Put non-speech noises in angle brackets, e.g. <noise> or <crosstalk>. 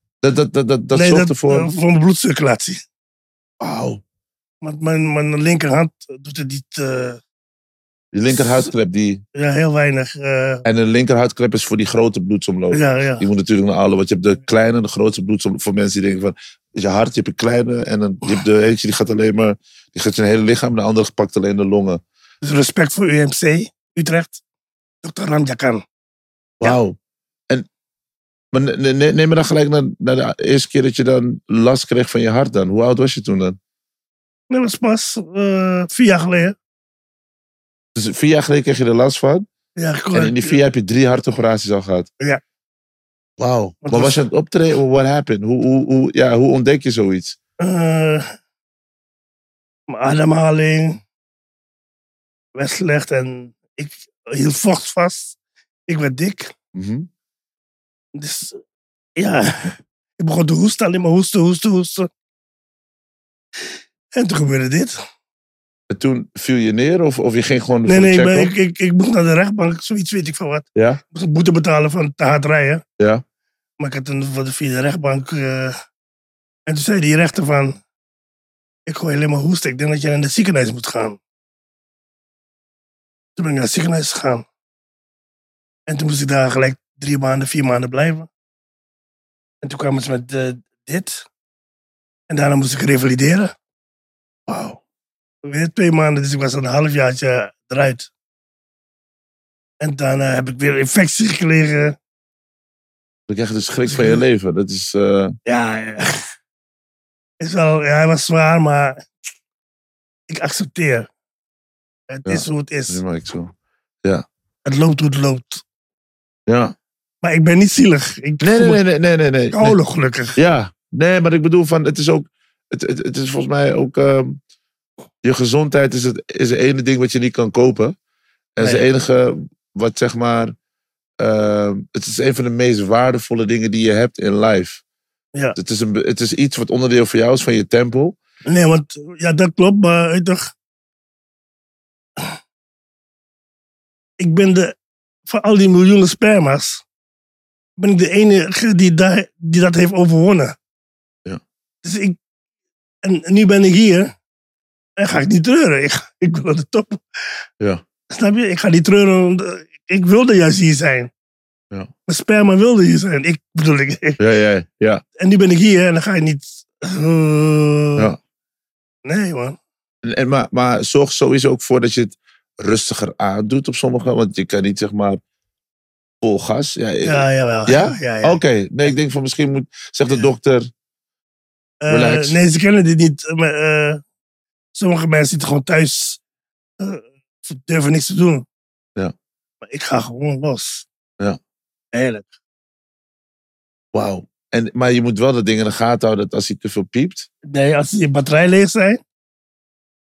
Dat, dat, dat, dat, dat nee, zorgt dat, ervoor. eh, voor mijn bloedcirculatie. Wauw. Want mijn, mijn linkerhand doet het niet, eh, Je linkerhartklep die. ja, heel weinig. eh, En een linkerhartklep is voor die grote bloedsomloop. ja, ja. Die moet natuurlijk naar alle. Want je hebt de kleine en de grootste bloedsomloop. Voor mensen die denken van, is je hart, je hebt een kleine. En dan je hebt de eentje die gaat alleen maar, die gaat zijn hele lichaam. En de andere pakt alleen de longen. Dus respect voor UMC, Utrecht. Dr. Ramjakan. Wauw. En, maar ne- ne- ne- neem me dan gelijk naar, naar de eerste keer dat je dan last kreeg van je hart dan. Hoe oud was je toen dan? Dat was pas eh, vier jaar geleden. Dus vier jaar geleden kreeg je er last van. Ja, ik kon- En in die vier jaar heb je drie hartoperaties al gehad. Ja. dus- Wauw. Wat Maar was- was je aan het optreden? What happened? Hoe, hoe, hoe, ja, hoe ontdek je zoiets? eh, mijn ademhaling werd slecht en ik hield vocht vast. Ik werd dik. Mhm. Dus ja, <laughs> ik begon te hoesten, alleen maar hoesten, hoesten, hoesten. En toen gebeurde dit. En toen viel je neer of, of je ging gewoon Nee, voor de nee, ik, ben- check-up? ik, ik, ik moest naar de rechtbank, zoiets weet ik van wat. Ja? Ik moest een boete betalen van te hard rijden. Ja. Maar ik had een, voor de- via de rechtbank eh, En toen zei die rechter van, ik gooi alleen maar hoesten. Ik denk dat je naar het ziekenhuis moet gaan. Toen ben ik naar het ziekenhuis gegaan. En toen moest ik daar gelijk drie maanden, vier maanden blijven. En toen kwamen ze met eh, dit. En daarna moest ik revalideren. Wauw. Weer twee maanden, dus ik was al een halfjaartje eruit. En daarna heb ik weer infecties gelegen. Dan krijg je de schrik van <laughs> je leven. Dat is... eh, Ja, ja. <laughs> Is wel, ja, hij was zwaar, maar ik accepteer. Het Ja. is hoe het dat is. maak ik zo. Het loopt hoe het loopt. Ja. Maar ik ben niet zielig. Ik Nee, voel nee, me nee, nee, nee, nee, nee. kolen gelukkig. Ja, nee, maar ik bedoel van, het is ook, het, het, het is volgens mij ook, ehm, je gezondheid is het, is het ene ding wat je niet kan kopen. En het is Nee. het enige wat zeg maar, ehm, het is een van de meest waardevolle dingen die je hebt in life. Ja. Het, is een, be- het is iets wat onderdeel voor jou is van je tempel. Nee, want ja, dat klopt, maar weet je toch. Ik ben de. Van al die miljoenen sperma's. ben ik de enige die, daar, die dat heeft overwonnen. Ja. Dus ik. En nu ben ik hier. En ga ik niet treuren. Ik, ik wil naar de top. Ja. Snap je? Ik ga niet treuren. want, eh, Ik wilde juist hier zijn. Ja. Mijn sperma wilde hier zijn. Ik bedoel, ik, ik- Ja, ja, ja. en nu ben ik hier en dan ga je niet. eh, Ja. Nee, man. En, en maar, maar zorg sowieso ook voor dat je het rustiger aandoet op sommige, want je kan niet zeg maar vol gas. Ja, Ja, jawel. Ja? ja, Oké, nee, ik denk van misschien moet, zegt de dokter, Eh, relax. nee, ze kennen dit niet. Maar, eh, sommige mensen zitten gewoon thuis. eh, Ze durven niks te doen. Ja. Maar ik ga gewoon los. Ja. Heerlijk. Wauw. En, maar je moet wel dat ding in de gaten houden dat als hij te veel piept. Nee, als je batterij leeg zijn,